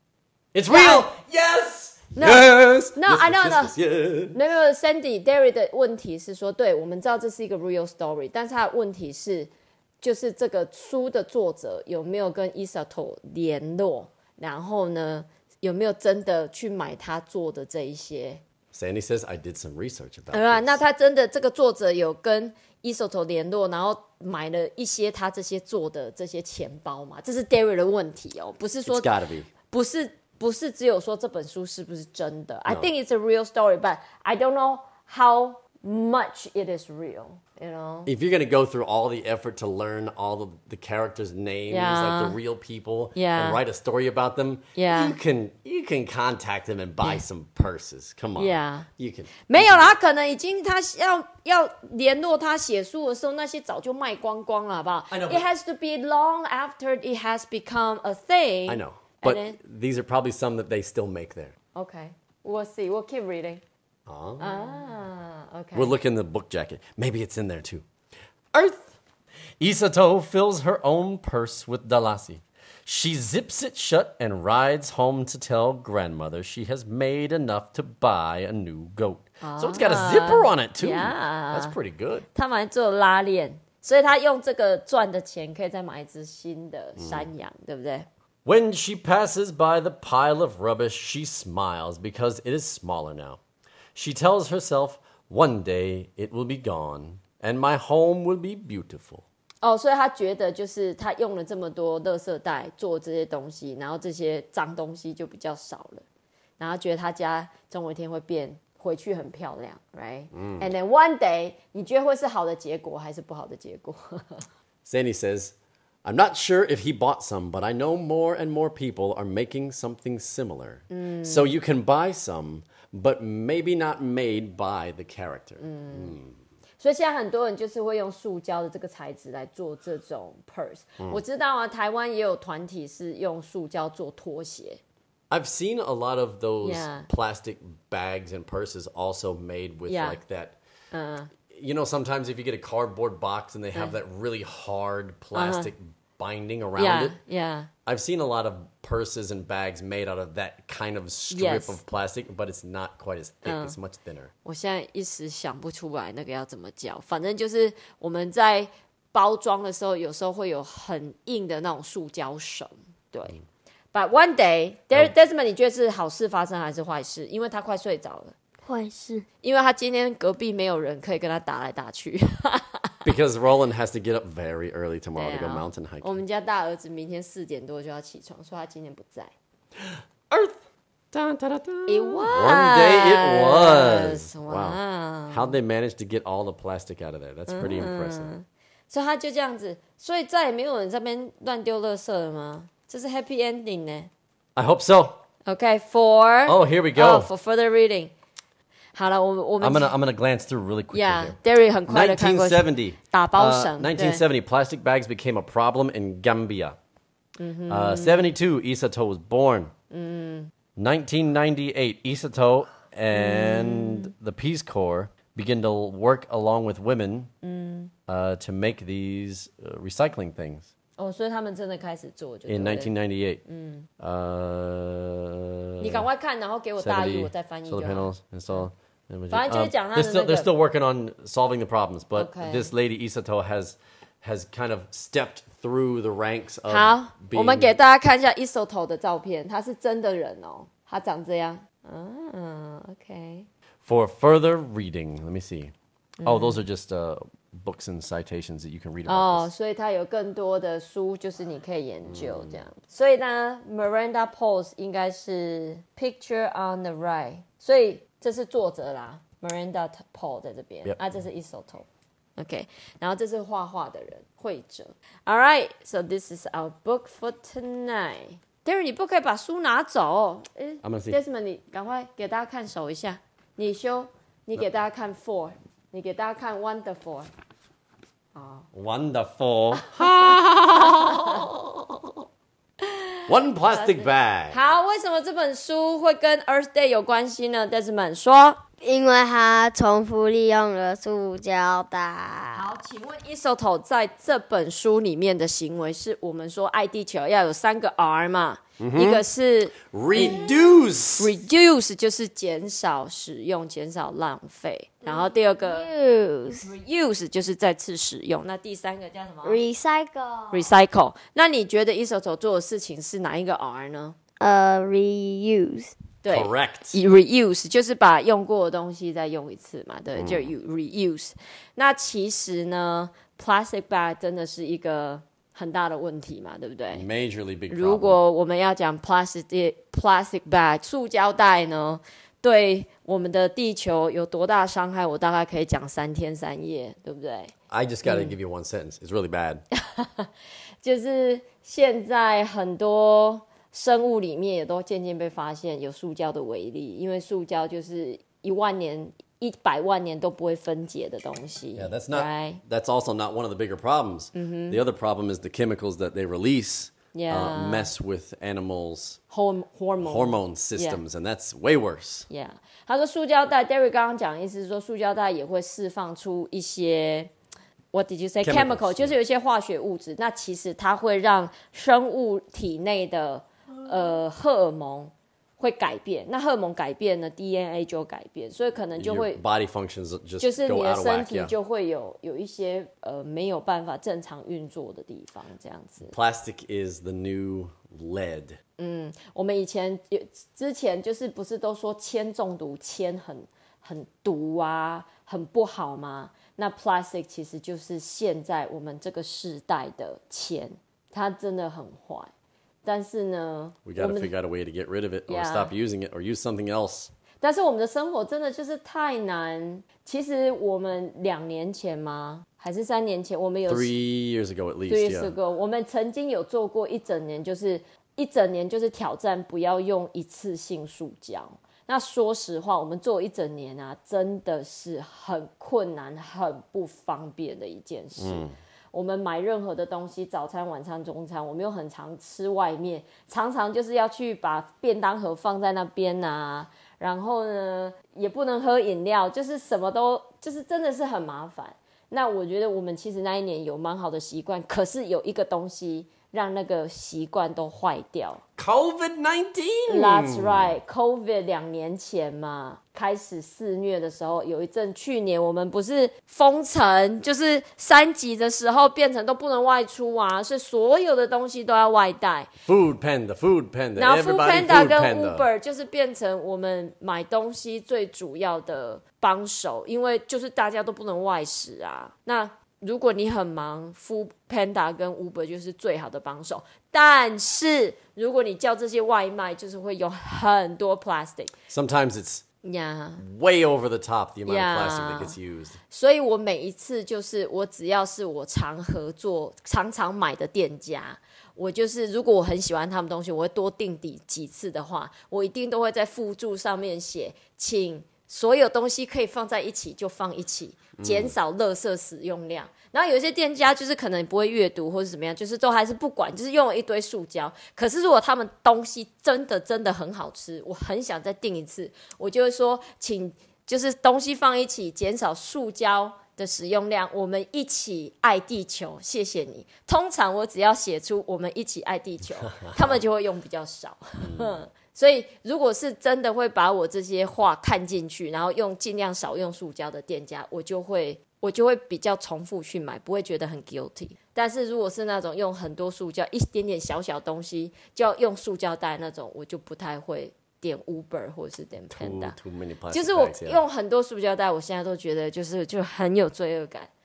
It's real! Yes! No. Yes! No, Yes, I yes, know, yes, yes, yes. 没有没有，Sandy Derry 的问题是说，对我们知道这是一个 real story，但是他的问题是，就是这个书的作者有没有跟 Isato 联络，然后呢，有没有真的去买他做的这一些？ Sandy says, I did some research about 对 啊， this. 那他真的这个作者有跟 Isoto 联络，然后买了一些他这些做的这些钱包嘛？这是 Derry 的问题哦，不是说 It's gotta be. 不是不是只有说这本书是不是真的。I think it's a real story, but I don't know how much it is real. You know? if you're going to go through all the effort to learn all of the characters' names, like Yeah. the real people, Yeah. and write a story about them, Yeah. you can you can contact them and buy some purses. Come on, Yeah. you can. 没有啦，可能已经他要要联络他写书的时候，那些早就卖光光了，好不好 I know, ？It but- has to be long after it has become a thing. I know, but And then- these are probably some that they still make there. Okay, we'll see. We'll keep reading. Oh. Ah, okay. We'll look in the book jacket. Maybe it's in there too. Earth. Isato fills her own purse with dalasi. She zips it shut and rides home to tell grandmother she has made enough to buy a new goat. so it's got a zipper on it, too. yeah. That's pretty good. 他们还做拉链，所以他用这个赚的钱可以再买一只新的山羊，对不对？ When she passes by the pile of rubbish, she smiles because it is smaller now. She tells herself, One day it will be gone, and my home will be beautiful. 哦，所以他觉得就是他用了这么多垃圾袋做这些东西，然后这些脏东西就比较少了，然后觉得他家总有一天会变回去很漂亮，right？嗯，and then one day，你觉得会是好的结果还是不好的结果？ Sandy says, I'm not sure if he bought some, but I know more and more people are making something similar. So you can buy some, but maybe not made by the character. 所以现在很多人就是会用塑胶的这个材质来做这种 purse。我知道啊，台湾也有团体是用塑胶做拖鞋。 I've seen a lot of those Yeah. plastic bags and purses also made with Yeah. Uh. like that. you know, sometimes if you get a cardboard box and they have that really hard plastic binding around it. Uh-huh. yeah. I've seen a lot of purses and bags made out of that kind of strip Yes. Uh. of plastic, but it's not quite as thick. It's much thinner. 我现在一时想不出来那个要怎么叫，反正就是我们在包装的时候，有时候会有很硬的那种塑胶绳，对。But one day, Des Desmond，你觉得是好事发生还是坏事？因为他快睡着了，坏事。因为他今天隔壁没有人可以跟他打来打去。 Because Roland has to get up very early tomorrow to go 对啊 mountain hiking. 我们家大儿子明天四点多就要起床，说他今天不在。 Earth. Dun, dun, dun, dun. It was One day it was. Wow. Wow. How'd they manage to get all the plastic out of there? That's pretty impressive. 所以他就这样子，所以再也没有人在那边乱丢垃圾了吗？这是 happy ending 呢。 I hope so. Okay, for Oh, here we Oh, go. for further reading. 好了，我们我们 I'm gonna I'm gonna glance through really quickly Yeah, here. Derry 很快的看过去 1970. 打包 Uh, 绳，对 1970, plastic bags became a problem in Gambia. Uh, 72, Isato was born. 1998, Isato and the Peace Corps begin to work along with women uh, to make these uh, recycling things 哦，所以他们真的开始做，就对 in 了 1998. 你 Uh, 赶快看，然后给我大意， 70我再翻译就 E, solar 好。 panels install. 反正就是讲他的 they're still 那个- they're still working on solving the problems, but Okay. this lady Isato has has kind of stepped through the ranks of 好， being, 我们给大家看一下 Isoto 的照片，他是真的人哦，他长这样。嗯，OK， for further reading. Let me see. Oh, those are just uh, books and citations that you can read about. 哦，所以他有更多的书，就是你可以研究这样。所以呢，Miranda Pose 应该是 Picture on the Right，所以这是作者啦，Miranda Pose 在这边 Yep 啊，这是 Isoto。OK，然后这是画画的人，绘者。All right, so this is our book for tonight. Darren，你不可以把书拿走。诶 I'm gonna see Desmond，你赶快给大家看手一下。你修，你给大家看 Four，你给大家看 Wonderful。 Wonderful. One plastic bag. 好，为什么这本书会跟 Earth Day 有关系呢？Desmond 说，因为它重复利用了塑胶袋。好，请问 Isoto 在这本书里面的行为是我们说爱地球要有三个 R 嘛？一个是 Reduce. reduce，就是减少使用、减少浪费，然后第二个 Use, reuse 就是再次使用，那第三个叫什么 recycle, ？recycle。那你觉得 Isoto 做的事情是哪一个 R 呢？呃，reuse，对 Correct. reuse 就是把用过的东西再用一次嘛，对，就 you reuse。那其实呢，plastic bag 真的是一个很大的问题嘛，对不嗯对？ Majorly big 如 problem. 果我们要讲 plastic plastic bag 塑胶袋呢，对我们的地球有多大伤害，我大概可以讲三天三夜，对不对？ I just got to give you one sentence. It's really bad. 就是现在很多生物里面也都渐渐被发现有塑胶的微粒，因为塑胶就是一万年、一百万年都不会分解的东西。 Yeah, that's not. right? Mm-hmm. That's also not one of the bigger problems. The other problem is the chemicals that they release uh, Yeah. mess with animals' horm hormone hormone systems, and that's way worse. Yeah，他说塑胶袋，Derry 刚刚讲的意思是说，塑胶袋也会释放出一些 What did you say? Chemicals, Chemical 就 yeah. 是有一些化学物质，那其实它会让生物体内的呃荷尔蒙会改变。那荷尔蒙改变呢，DNA 就改变，所以可能就 Your 会 body functions just 就是你 go 的 out of 身 whack. 体 Yeah. 就会有有一些呃没有办法正常运作的地方，这样子。 Plastic is the new lead. 我们以前也之前就是不是都说铅中毒，铅很很毒啊，很不好吗？那 plastic 其实就是现在我们这个世代的铅，它真的很坏。但是呢， We 我 got to 们 figure out a way to get rid of it or Yeah. stop using it or use something else. 但是我们的生活真的就是太难。其实我们两年前吗，还是三年前，我们有 Three years ago at least. three yeah. years ago，我们曾经有做过一整年，就是一整年就是挑战不要用一次性塑胶。那说实话，我们做一整年啊，真的是很困难、很不方便的一件事。我们买任何的东西，早餐、晚餐、中餐，我们又很常吃外面，常常就是要去把便当盒放在那边啊，然后呢，也不能喝饮料，就是什么都，就是真的是很麻烦。那我觉得我们其实那一年有蛮好的习惯，可是有一个东西让那个习惯都坏掉。 COVID 19. That's right, COVID 两年前嘛，开始肆虐的时候，有一阵去年我们不是封城，就是三级的时候变成都不能外出啊，所以所有的东西都要外带。 Food Panda, Food Panda. 然后 Food Everybody, Panda Food 跟 Panda. Uber 就是变成我们买东西最主要的帮手，因为就是大家都不能外食啊。那如果你很忙，Food Panda 跟 Uber 就是最好的帮手。但是如果你叫这些外卖，就是会有很多 plastic Sometimes it's 呀。 way over the top the amount of plastic Yeah. that gets used. 所以我每一次就是我只要是我常合作、常常买的店家，我就是如果我很喜欢他们东西，我会多订几几次的话，我一定都会在附注上面写，请所有东西可以放在一起就放一起，减少垃圾使用量。然后有一些店家就是可能不会阅读或者怎么样，就是都还是不管，就是用了一堆塑胶。可是如果他们东西真的真的很好吃，我很想再订一次，我就会说请。就是东西放一起，减少塑胶的使用量，我们一起爱地球，谢谢你。通常我只要写出“我们一起爱地球”，他们就会用比较少。 所以，如果是真的会把我这些话看进去，然后用尽量少用塑胶的店家，我就会我就会比较重复去买，不会觉得很 guilty。但是如果是那种用很多塑胶，一点点小小东西就要用塑胶袋那种，我就不太会点 Uber 或者是点 Too, Panda。 too many 啊就 plastic 是我 bags, yeah. 用很多塑胶袋，我现在都觉得就是就很有罪恶感。